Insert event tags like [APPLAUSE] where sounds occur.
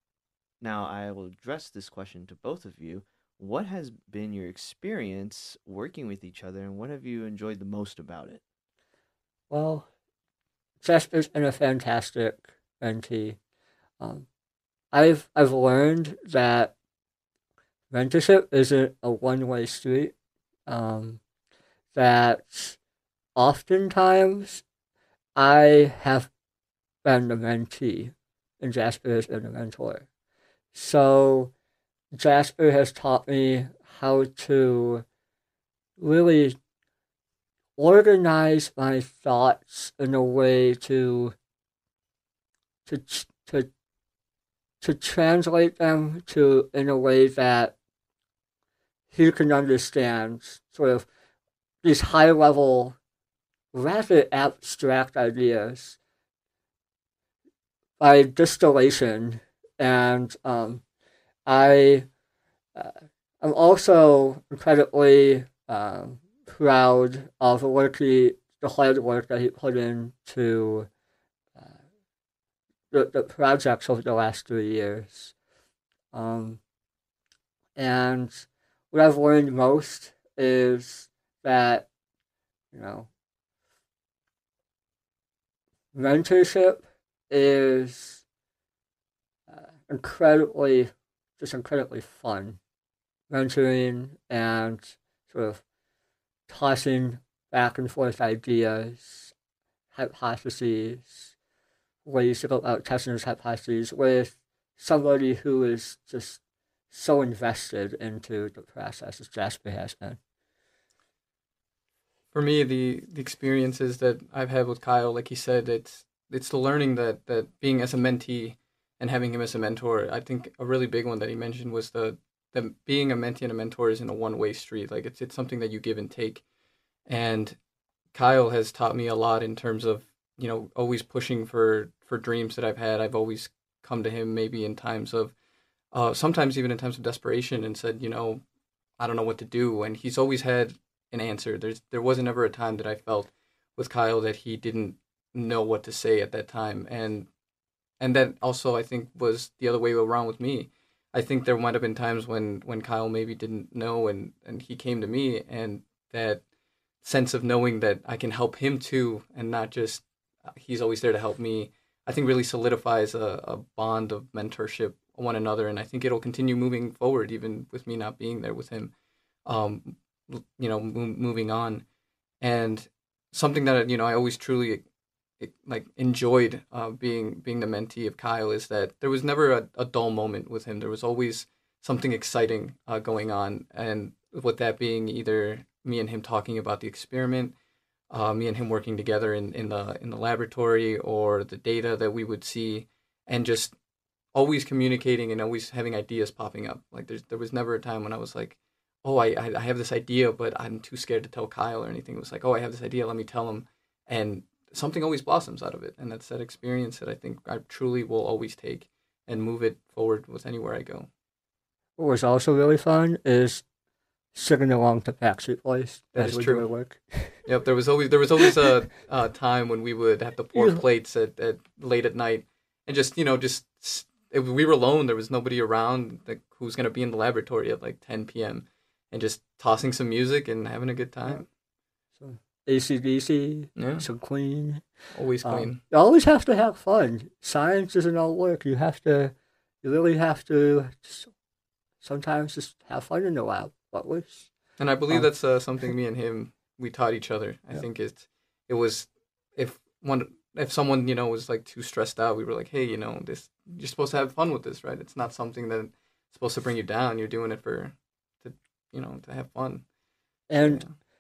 Now, I will address this question to both of you. What has been your experience working with each other, and what have you enjoyed the most about it? Well, Jasper's been a fantastic mentee. Um, I've I've learned that mentorship isn't a one way street. Um, that oftentimes I have been the mentee and Jasper has been the mentor. So Jasper has taught me how to really organize my thoughts in a way to to to to translate them to in a way that he can understand sort of these high level rather abstract ideas by distillation. And um, i uh, i'm also incredibly um, proud of the work he, the hard work that he put into uh, the, the projects over the last three years. Um, and what I've learned most is that, you know, mentorship is uh, incredibly, just incredibly fun. Mentoring and sort of tossing back and forth ideas, hypotheses, ways to go about testing those hypotheses with somebody who is just so invested into the process as Jasper has been. For me, the the experiences that I've had with Kyle, like he said, it's it's the learning that that being as a mentee and having him as a mentor. I think a really big one that he mentioned was the that being a mentee and a mentor isn't a one way street. Like it's it's something that you give and take. And Kyle has taught me a lot in terms of you know always pushing for for dreams that I've had. I've always come to him maybe in times of uh, sometimes even in times of desperation and said you know I don't know what to do. And he's always had an answer. There's there wasn't ever a time that I felt with Kyle that he didn't know what to say at that time. And and that also I think was the other way around with me. I think there might have been times when when Kyle maybe didn't know and and he came to me and that sense of knowing that I can help him too and not just uh, he's always there to help me. I think really solidifies a, a bond of mentorship one another and I think it'll continue moving forward even with me not being there with him. Um, you know, moving on and something that you know I always truly like enjoyed uh, being being the mentee of Kyle is that there was never a, a dull moment with him. There was always something exciting uh, going on, and with that being either me and him talking about the experiment, uh, me and him working together in, in the in the laboratory, or the data that we would see, and just always communicating and always having ideas popping up. Like there was never a time when I was like, oh I I have this idea, but I'm too scared to tell Kyle or anything. It was like, oh I have this idea, let me tell him, and something always blossoms out of it, and that's that experience that I think I truly will always take and move it forward with anywhere I go. What was also really fun is singing along to Backstreet Boys That is true. work. [LAUGHS] Yep, there was always there was always a, [LAUGHS] a time when we would have to pour plates at, at late at night, and just you know just we were alone, there was nobody around like who's gonna be in the laboratory at like 10 p.m. and just tossing some music and having a good time. AC/DC, Yeah, some Queen. always Um, clean. you always have to have fun. Science isn't all work. You have to, you really have to just, sometimes just have fun in the lab. What was? And I believe um, that's uh, something me and him we taught each other. I Yeah. think it it was if one if someone you know was like too stressed out, we were like, hey, you know, this you're supposed to have fun with this, right? It's not something that's supposed to bring you down. You're doing it for to you know to have fun. And Yeah.